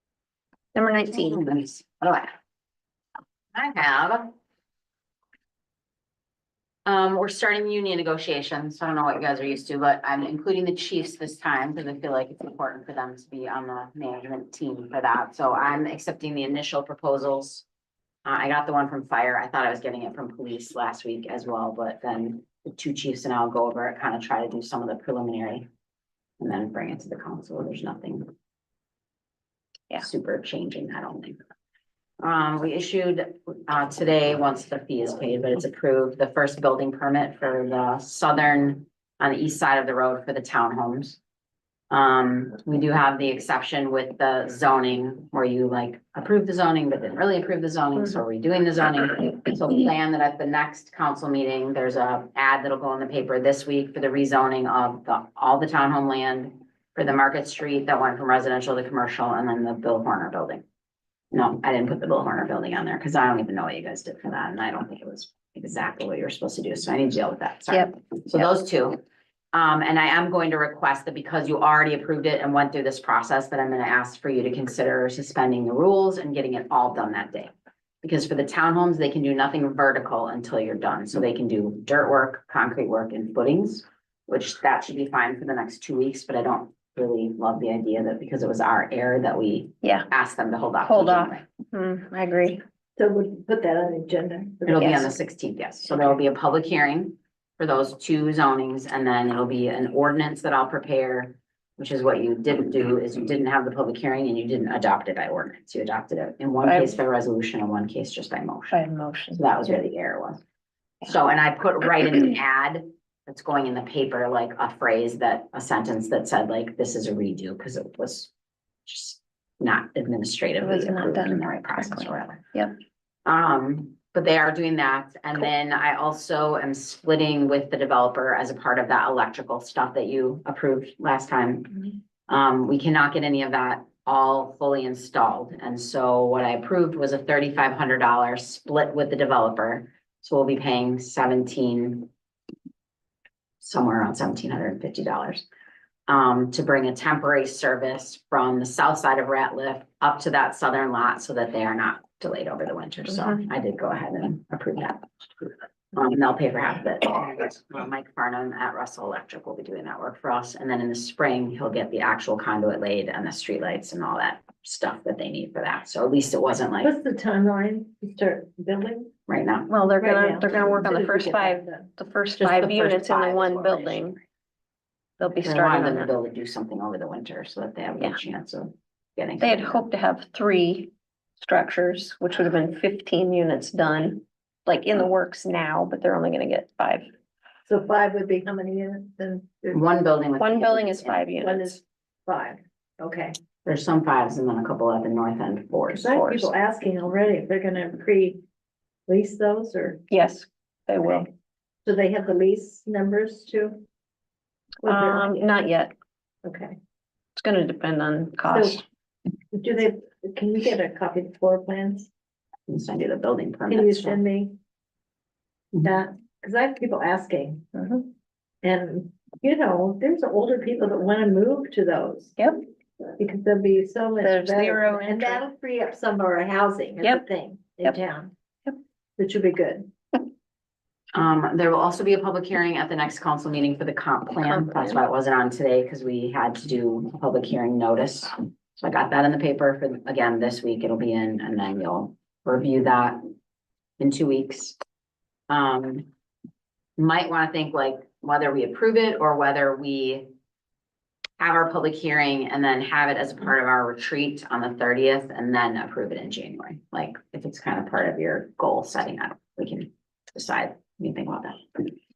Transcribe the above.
Number nineteen. Nice. What do I have? I have. Um, we're starting union negotiations, so I don't know what you guys are used to, but I'm including the chiefs this time because I feel like it's important for them to be on the management team for that, so I'm accepting the initial proposals. Uh, I got the one from fire, I thought I was getting it from police last week as well, but then the two chiefs and I'll go over it, kind of try to do some of the preliminary. And then bring it to the council, there's nothing Yeah. super changing, I don't think. Um, we issued, uh, today, once the fee is paid, but it's approved, the first building permit for the southern, on the east side of the road for the townhomes. Um, we do have the exception with the zoning, where you like approve the zoning, but didn't really approve the zoning, so we're redoing the zoning. So plan that at the next council meeting, there's a ad that'll go in the paper this week for the rezoning of the, all the townhome land for the Market Street that went from residential to commercial, and then the Bill Horner building. No, I didn't put the Bill Horner building on there, because I don't even know what you guys did for that, and I don't think it was exactly what you were supposed to do, so I need to deal with that, sorry. Yep. So those two, um, and I am going to request that because you already approved it and went through this process, that I'm gonna ask for you to consider suspending the rules and getting it all done that day. Because for the townhomes, they can do nothing vertical until you're done, so they can do dirt work, concrete work, and footings, which that should be fine for the next two weeks, but I don't really love the idea that because it was our error that we Yeah. asked them to hold off. till Hold off. January. Hmm, I agree. So we put that on the agenda. It'll be on the Yes. sixteenth, yes. So there'll be a public hearing for those two zonings and then it'll be an ordinance that I'll prepare. Which is what you didn't do, is you didn't have the public hearing and you didn't adopt it by ordinance. You adopted it in one By- case by resolution and one case just by motion. By motion. So that was where the error was. So, and I put right in the ad that's going in the paper, like a phrase that, a sentence that said like, this is a redo, because it was just not It administratively was not approved done in the right process correctly. or whatever. Yep. Um, but they are doing that. And then I also am splitting with the developer as a part of that electrical stuff that you approved last time. Mm-hmm. Um, we cannot get any of that all fully installed. And so what I approved was a thirty-five hundred dollar split with the developer. So we'll be paying seventeen, somewhere around seventeen hundred and fifty dollars um, to bring a temporary service from the south side of Ratliff up to that southern lot so that they are not delayed over the winter. So Mhm. I did go ahead and approve that. Um, and they'll pay for half of it. Uh, Mike Farnham at Russell Electric will be doing that work for us. And then in the spring, he'll get the actual conduit laid and the streetlights and all that stuff that they need for that. So at least it wasn't like What's the timeline to start building? right now. Well, they're Right gonna, now? they're gonna work on Soon the as we first get five, that done. the first Just the five first units in the five is one what we're issuing. building. They'll be They wanted starting on them to be that. able to do something over the winter so that they have a Yeah. good chance of getting. They had hoped to have three structures, which would have been fifteen units done, like in the works now, but they're only gonna get five. So five would be how many units then? One building. with- One building is five One units. is five, okay. There's some fives and then a couple at the north end fours. Cause I have people asking already if they're gonna pre-lease those or, Yes, they will. do they have the lease numbers too? Well, they're- Um, not yet. Okay, It's gonna depend on cost. do they, can you get a copy of the floor plans? And send you the building permit. Can you send me? Mm-hmm. Mhm. That, cause I have people asking. Mhm. And, you know, there's older people that wanna move to those. Yep. Because there'll be so much There's zero better, and entry. that'll free up some of our housing is the Yep. thing in Yep. town. Yep. Which would be good. Um, there will also be a public hearing at the next council meeting for the comp plan. Comp That's plan. why it wasn't on today, because we had to do a public hearing notice. So I got that in the paper for, again, this week. It'll be in, and then you'll review that in two weeks. Um, might want to think like whether we approve it or whether we have our public hearing and then have it as a part of our retreat on the thirtieth and then approve it in January. Like, if it's kind of part of your goal setting up, we can decide anything about that.